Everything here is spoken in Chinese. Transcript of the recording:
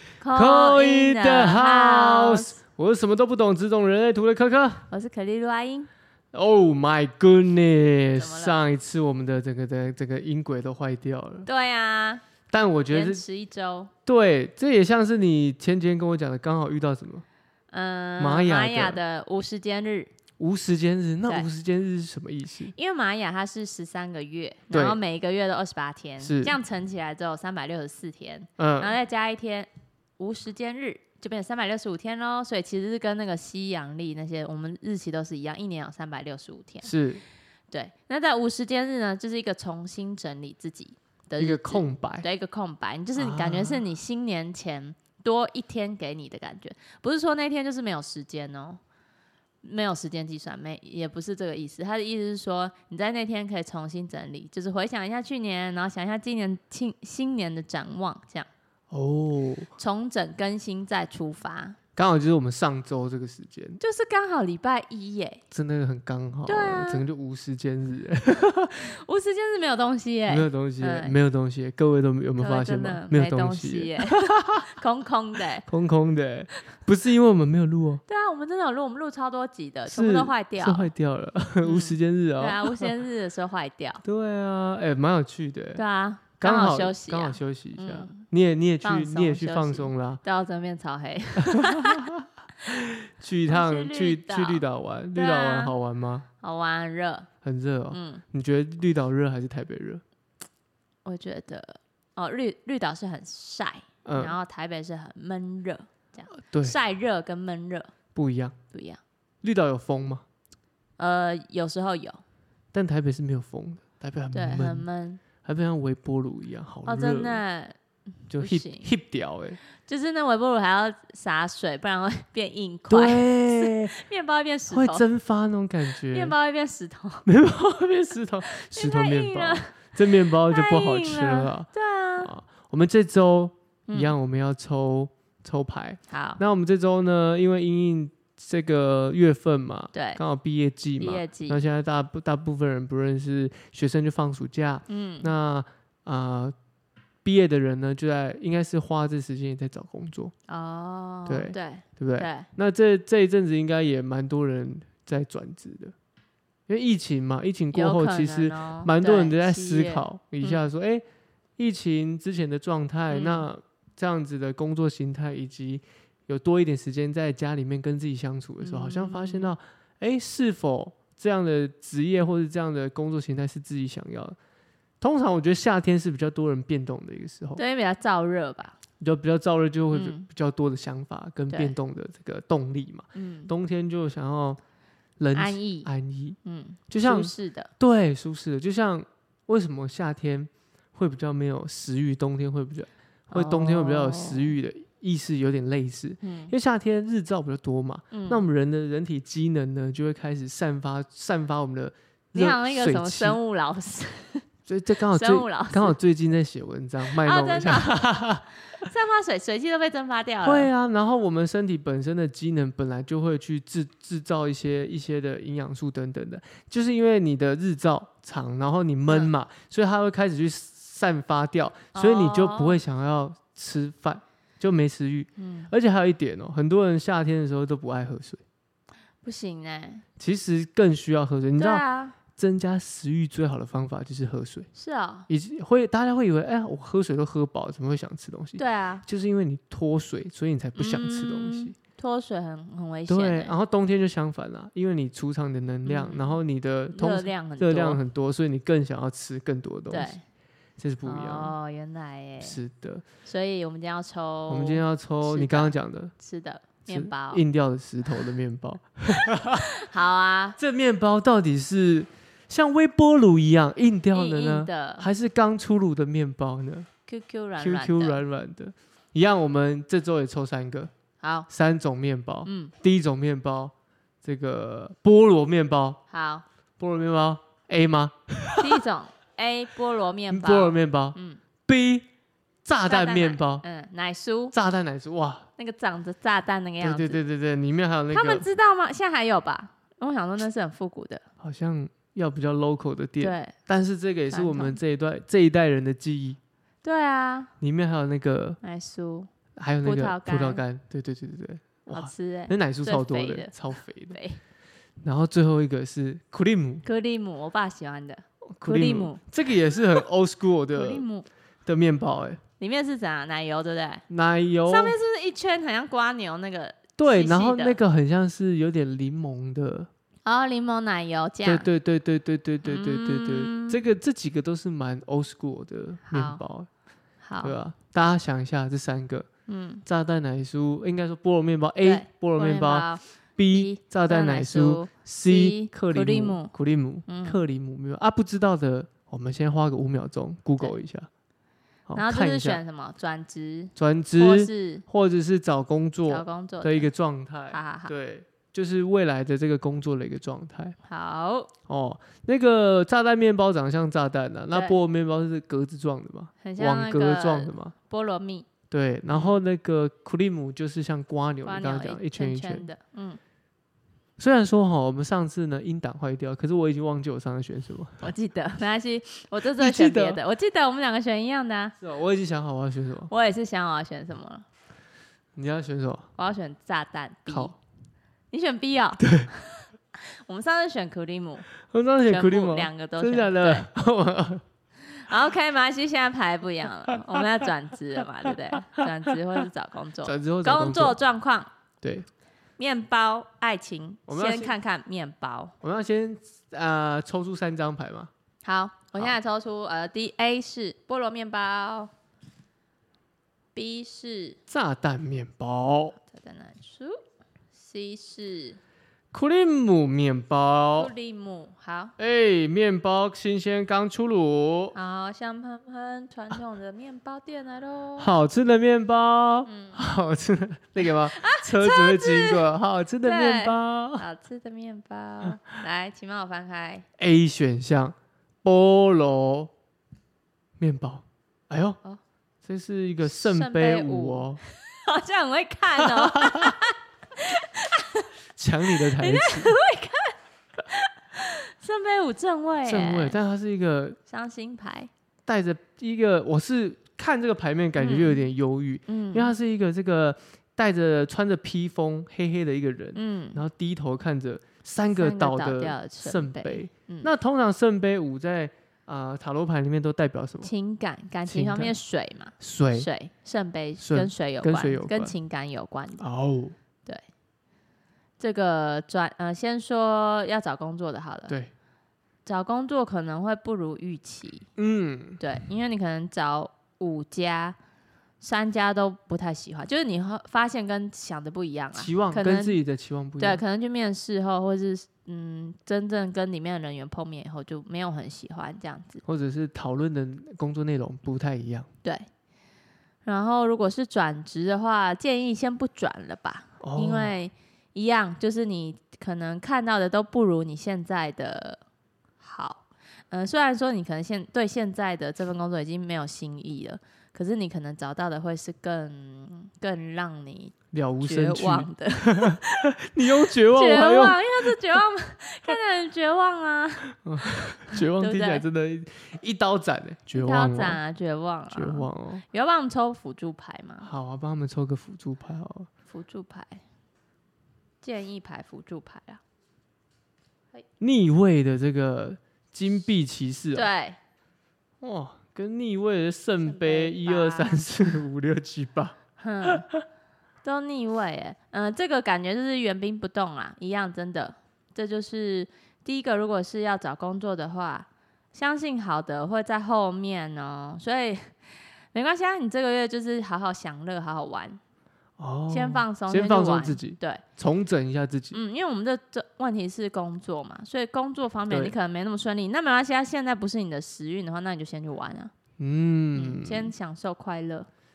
Call in the house 我是什么都不懂，只懂人类图的科科。我是可丽露阿英， Oh my goodness！怎么了上一次我们的整个的整个音轨都坏掉了，对啊，但我觉延得是迟一周，对，这也像是你前几天跟我讲的，刚好遇到什么嗯，玛雅的的无时间日，无时间日。那对无时间日是什么意思？因为玛雅它是十三个月，对然后每一个月都二十八天，是这样乘起来只有三百六十四天，然后嗯，再加一天无时间日，就变成三百六十五天喽。所以其实是跟那个西洋历那些我们日期都是一样，一年有三百六十五天。是对，那在无时间日呢，就是一个重新整理自己的一个日子空白。对一个空白，你啊就是你感觉是你新年前多一天给你的感觉，不是说那天就是没有时间哦，没有时间计算，没也不是这个意思。他的意思是说你在那天可以重新整理，就是回想一下去年，然后想一下今年新新年的展望，这样哦，重整更新再出发，刚好就是我们上周这个时间，就是刚好礼拜一耶，真的很刚好，对啊整个就无时间日。无时间是没有东西耶， 没有东西，嗯没有东西，各位都有没有各发位现真吗的？没有没东西耶，耶， 空空的耶。空空的耶，不是因为我们没有录哦，对啊，我们真的有录，我们录超多集的，全部是都坏掉是。坏掉了，无时间日对哦。啊，无限日的时候坏 掉。对啊，哎，蛮有趣的对耶，啊，刚好好休息、刚好啊，休息一下嗯。你也你也去放松你也去休息放松啦， 到这边超黑。去一我趟去绿去岛去绿岛玩，绿对岛啊玩好玩吗？好玩热，很热哦，嗯，你觉得绿岛热还是台北热？我觉得哦，绿绿岛是很晒，然嗯，后台北是很闷热，对，晒热跟闷热不一样。不一样。绿岛有风吗？呃，有时候有，但台北是没有风的，台北很对，很闷，闷台北像微波炉一样，好热哦，哦，真的，就不 hip 行 hip 掉哎。就是那微波炉还要洒水，不然会 变硬块，对， 面包会变石会头，蒸发那种感觉。面包会变石头，面包变石 头，石头太面硬包了，这面包就不好太硬吃了了。对啊，啊，我们这周嗯一样，我们要抽抽牌。好，那我们这周呢，因为因应这个月份嘛，对，刚好毕业季毕嘛，业季那，现在大部大部分人不认识学生就放暑假，嗯，那啊。呃毕业的人呢，就在应该是花这时间也在找工作，哦，对对对不对？对，那这这一阵子应该也蛮多人在转职的，因为疫情嘛，疫情过有后可其能实哦蛮多人都对在七思月考一嗯下说，哎、疫情之前的状态，嗯那这样子的工作形态，以及有多一点时间在家里面跟自己相处的时候，好像发现嗯到，哎、是否这样的职业或者这样的工作形态是自己想要的？通常我觉得夏天是比较多人变动的一个时候，对，因为比较燥热吧。比较比较燥热，就会嗯比较多的想法跟对变动的这个动力嘛。嗯，冬天就想要冷安逸，安逸，嗯，就像舒适的，对舒适的，就像为什么夏天会比较没有食欲，冬天会比较会冬天会比较有食欲的意识有点类似，哦嗯因为夏天日照比较多嘛，嗯那我们人的人体机能呢就会开始散发散发我们的你好像一热水个什么气，生物老师，所以这 刚好最生物 老师，刚好最近在写文章卖啊弄一真的下， 散发水，水汽都被蒸发掉了。会啊，然后我们身体本身的机能本来就会去制制造一些一些的营养素等等的，就是因为你的日照长，然后你闷嗯嘛，所以它会开始去散发掉，所以你就不会想要吃饭，就没食欲。哦嗯，而且还有一点哦，很多人夏天的时候都不爱喝水，不行哎，其实更需要喝水。你知对道、啊，增加食欲最好的方法就是喝水，是哦，以及会大家会以为，哎，我喝水都喝饱，怎么会想吃东西？对啊，就是因为你脱水，所以你才不想吃东西。嗯脱水很很危险对，哦欸，然后冬天就相反啦，因为你储藏你的能量，嗯然后你的通热量很热量多很多，所以你更想要吃更多的东对西，这是不一样的。哦，原来耶，是的，所以我们今天要抽，我们今天要抽是你的刚刚讲的吃的是面包，硬掉的石头的面包， 好啊，这面包到底是像微波炉一样硬掉硬的呢硬，的还是刚出炉的面包呢，QQ 软软？QQ 的，软软的，一样。我们这周也抽三个，好，三种面包。嗯，第一种面包，这个菠萝面包， 好，菠萝面包 A 吗？第一种 A 菠萝面菠萝包，面包，嗯 B 炸弹面包，嗯，奶酥，炸弹奶酥，哇，那个长着炸弹那个样对子。对对对对，里面还有那他们个知道吗？现在还有吧？我想说那是很复古的，好像要比较 local 的店，对但是这个也是我传们统这一代这一代人的记忆，对啊，里面还有那个，奶酥还有那个葡萄干葡萄干，对对对对对，好哇，吃哎、那奶酥最超多肥的，的超肥的。对，然后最后一个是 cream 克利姆，我爸喜欢的 cream，姆，这个也是很 old school 克利的姆的面包，哎，里面是啥？奶油对不对？奶油上面是不是一圈很像瓜牛那个？对，细然细后的那个很像是有点柠檬的，哦，柠檬奶油酱对。对对对对对对对对对，嗯这个这几个都是蛮 old school 的面好包，好对，啊，大家想一下这三个：嗯，炸弹奶酥，应该说菠萝面包对 A 菠萝面包包、 ，B ，B，炸弹奶酥，C C，克里克里姆姆克里姆嗯克里姆没有啊？不知道的，我们先花个五秒钟 Google 一下，好然后就看一是下选什么转职，转或职是或者是找工找作工作的一，个状态，好好好，对，就是未来的这个工作的一个状态。好，哦，那个炸弹面包长得像炸弹啊，那对菠萝面包是格子状的嘛，很像网那格状的个嘛，菠萝蜜，对。然后那个库利姆就是像瓜牛，瓜你刚牛刚讲一一圈一圈圈。的， 嗯，虽然说哈，我们上次呢音档坏掉，可是我已经忘记我上次选什 么，我 记得，没关系，我这次你会记选别得的，我记得我们两个选一样的啊，是吧？我已经想好我要选什么。我也是想我要选什么了，你要选什么？我要选炸弹 B，好，你选 B 哦， 我们上次选克里姆，我当时选全库利部姆，两个都真选的假对的？好，OK，马来西亚现在牌不一样了，我们要转职了嘛，对不 对？转职或是找工作，转之后找工作状况，对，面包爱情，我们要先先看看面包。我们要先呃抽出三张牌嘛。好，我现在抽出呃，D A 是菠萝面包，B 是炸弹面包、炸弹奶酥，C 是库利姆面布包，利姆。好，哎、面包新鲜刚出炉，好，香喷喷传统的面包店来喽。 好吃的面包，嗯，好吃的那个吗？车子会经过，好吃的面包。好吃的面包， 来，请帮我翻开。 A 选项菠萝面包，哎呦哦，这是一个圣圣杯杯五五哦，好像很会看 哦，抢你的台词，圣杯五正位耶，正位，但它是一个伤心牌，带着一个，我是看这个牌面感觉就有点忧郁，嗯因为他是一个这个带着穿着披风黑黑的一个人，嗯，然后低头看着三个三个岛倒掉的的圣圣杯杯。嗯那通常圣杯五在啊、呃塔罗牌里面都代表什么？情感感情情方感面水嘛，水。水圣杯水跟水有跟关，水有关情感有关的。哦，这个转呃，先说要找工作的好了。对，找工作可能会不如预期，嗯，对，因为你可能找五家、三家都不太喜欢，就是你会发现跟想的不一样啊。期望可跟能自己的期望不一对，啊样。可能去面试后，或是嗯，真正跟里面的人员碰面以后，就没有很喜欢这样子。或者是讨论的工作内容不太一样对。然后，如果是转职的话，建议先不转了吧。哦，因为一样就是你可能看到的都不如你现在的好。嗯、虽然说你可能现对现在的这份工作已经没有新意了，可是你可能找到的会是更更让你了无绝生趣，望的 你用绝望，绝我还用望，因为这绝望看起来很绝望啊，绝望，听对不起来对真的一，一刀斩哎，绝腰望斩哦，啊，绝望啊，绝望哦。有要帮我们抽辅助牌吗？好啊，帮他们抽个辅助牌好哦了。辅助牌，建议牌，辅助牌啊，逆位的这个金币骑士、啊，对，哇，哦跟逆位的圣圣杯杯一八二三四五六七八，哼，都逆位哎，嗯、这个感觉就是原兵不动啊，一样真的。这就是第一个，如果是要找工作的话，相信好的会在后面哦，所以没关系啊，你这个月就是好好享乐，好好玩，哦，先放松，先去放松玩自己，对，重整一下自己，嗯，因为我们的这问题是工作嘛，所以工作方面对你可能没那么顺利，那没关系啊，现在不是你的时运的话，那你就先去玩啊，嗯嗯，，先享受快乐，